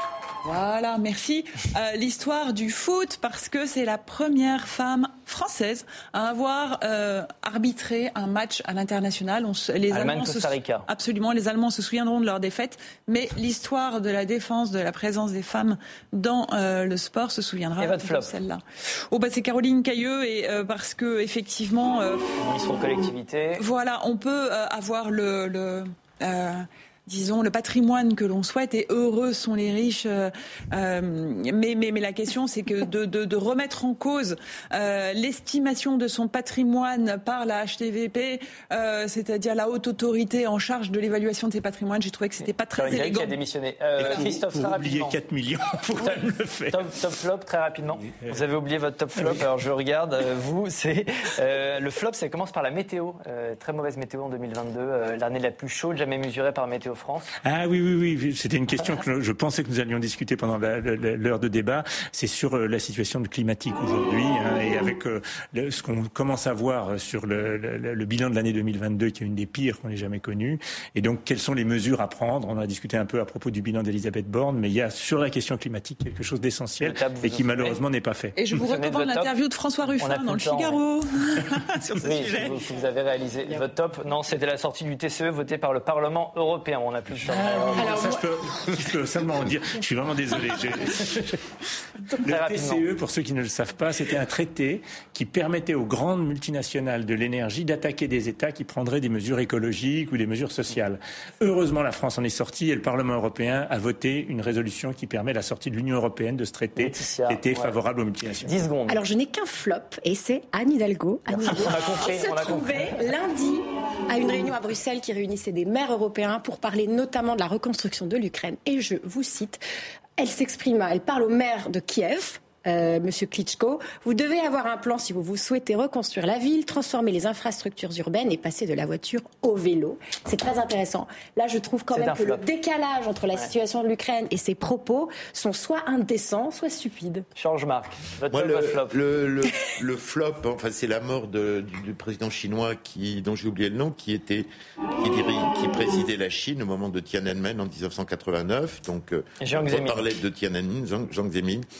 Voilà, merci. Euh, L'histoire du foot, parce que c'est la première femme française à avoir euh, arbitré un match à l'international. Les Allemagne, Allemands se- Costa Rica. Absolument, les Allemands se souviendront de leur défaite, mais l'histoire de la défense, de la présence des femmes dans euh, le sport se souviendra Et votre de celle-là. Oh bah c'est Caroline Cailleux et euh, parce que effectivement, euh, Ministre collectivité. voilà, on peut euh, avoir le, le euh, disons, le patrimoine que l'on souhaite et heureux sont les riches. euh, euh, mais, mais, mais la question, c'est que de, de, de remettre en cause euh, l'estimation de son patrimoine par la HTVP, euh, c'est-à-dire la haute autorité en charge de l'évaluation de ses patrimoines, j'ai trouvé que c'était pas très élégant. a démissionné. Euh, Pour- Christophe, pour très rapidement. 4 millions, même le faire. Top, top flop, très rapidement. Vous avez oublié votre top flop, alors je regarde. vous, c'est euh, le flop, ça commence par la météo. Euh, très mauvaise météo en 2022, euh, l'année la plus chaude jamais mesurée par Météo France. Ah oui, oui, oui. C'était une question que je pensais que nous allions discuter pendant l'heure de débat. C'est sur euh, la situation climatique aujourd'hui hein, et avec euh, le- ce qu'on commence à voir sur le, le- le bilan de l'année 2022 qui est une des pires qu'on ait jamais connues. Et donc, quelles sont les mesures à prendre? On en a discuté un peu à propos du bilan d'Elisabeth Borne, mais il y a sur la question climatique quelque chose d'essentiel et qui malheureusement n'est pas fait. Et je vous recommande l'interview de François Ruffin dans le le temps, Figaro sur ce Oui, sujet. vous, vous avez réalisé votre top. Non, c'était la sortie du TCE voté par le Parlement européen. On n'a plus le temps. Alors, ça, je peux, je peux seulement en dire. Je suis vraiment désolé. J'ai- Le. TCE, pour ceux qui ne le savent pas, c'était un traité qui permettait aux grandes multinationales de l'énergie d'attaquer des États qui prendraient des mesures écologiques ou des mesures sociales. Heureusement, la France en est sortie et le Parlement européen a voté une résolution qui permet la sortie de l'Union européenne de ce traité Laetitia, qui était ouais. favorable aux multinationales. 10 secondes. Alors je n'ai qu'un flop et c'est Anne Hidalgo. Anne Hidalgo On a compris, qui se on a trouvait lundi à une réunion à Bruxelles qui réunissait des maires européens pour parler notamment de la reconstruction de l'Ukraine. Et je vous cite. elle s'exprime, elle parle au maire de Kiev, euh, Monsieur Klitschko. Vous devez avoir un plan si vous vous souhaitez reconstruire la ville, transformer les infrastructures urbaines et passer de la voiture au vélo. C'est très intéressant. Là, je trouve quand même que le décalage entre la situation de l'Ukraine et ses propos sont soit indécents, soit stupides. Change Marc. Moi, le, flop. Le, flop, enfin, c'est la mort du, président chinois qui, dont j'ai oublié le nom, qui était qui, qui, présidait la Chine au moment de Tiananmen en 1989. Donc, euh, on parlait de Tiananmen, Jiang Zemin,